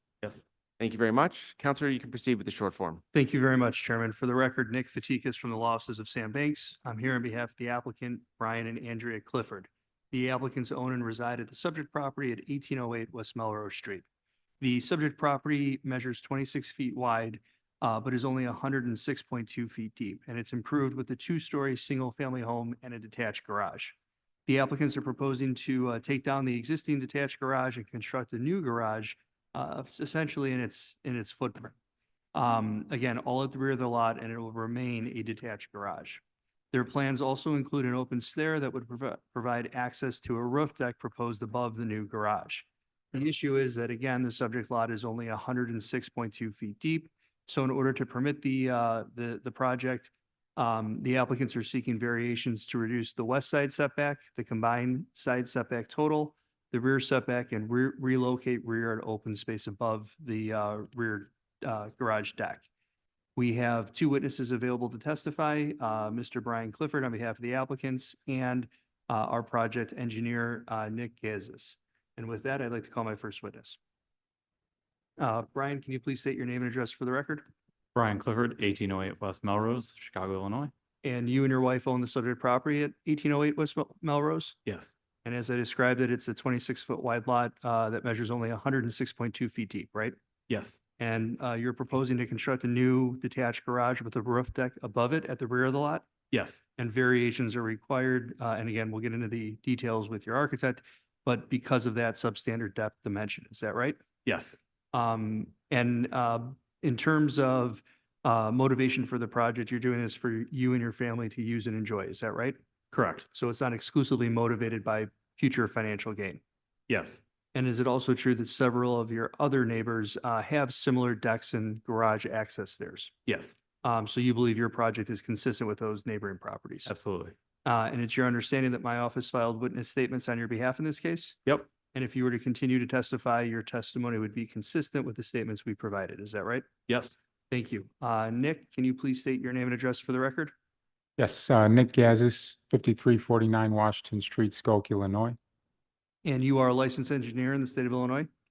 Yes. Thank you very much. Counselor, you can proceed with the short form. Thank you very much, Chairman. For the record, Nick Fatikas from the Law Offices of Sam Banks. I'm here on behalf of the applicant, Brian and Andrea Clifford. The applicants own and reside at the subject property at eighteen oh eight West Melrose Street. The subject property measures twenty-six feet wide, uh, but is only hundred and six point two feet deep, and it's improved with a two-story, single-family home and a detached garage. The applicants are proposing to, uh, take down the existing detached garage and construct a new garage, uh, essentially in its, in its footprint. Um, again, all at the rear of the lot, and it will remain a detached garage. Their plans also include an open stair that would provi- provide access to a roof deck proposed above the new garage. The issue is that, again, the subject lot is only hundred and six point two feet deep. So in order to permit the, uh, the, the project, um, the applicants are seeking variations to reduce the west side setback, the combined side setback total, the rear setback, and re- relocate rear and open space above the, uh, rear uh, garage deck. We have two witnesses available to testify, uh, Mr. Brian Clifford on behalf of the applicants and uh, our project engineer, uh, Nick Gazis. And with that, I'd like to call my first witness. Uh, Brian, can you please state your name and address for the record? Brian Clifford, eighteen oh eight West Melrose, Chicago, Illinois. And you and your wife own the subject property at 1808 West Mel- Melrose? Yes. And as I described it, it's a 26-foot wide lot uh, that measures only 106.2 feet deep, right? Yes, And uh, you're proposing to construct a new detached garage with a roof deck above it at the rear of the lot? yes, and variations are required. Uh, and again, we'll get into the details with your architect, but because of that substandard depth dimension, is that right? yes, Um, and, uh, in terms of, uh, motivation for the project, you're doing this for you and your family to use and enjoy, is that right? correct, So it's not exclusively motivated by future financial gain? yes, And is it also true that several of your other neighbors, uh, have similar decks and garage access stairs? yes, Um, so you believe your project is consistent with those neighboring properties? absolutely. Uh, and it's your understanding that my office filed witness statements on your behalf in this case? Yep, And if you were to continue to testify, your testimony would be consistent with the statements we provided. Is that right? yes, Thank you. Uh, Nick, can you please state your name and address for the record? Yes, uh, Nick Gazis, fifty-three forty-nine Washington Street, Skokie, Illinois. And you are a licensed engineer in the state of Illinois,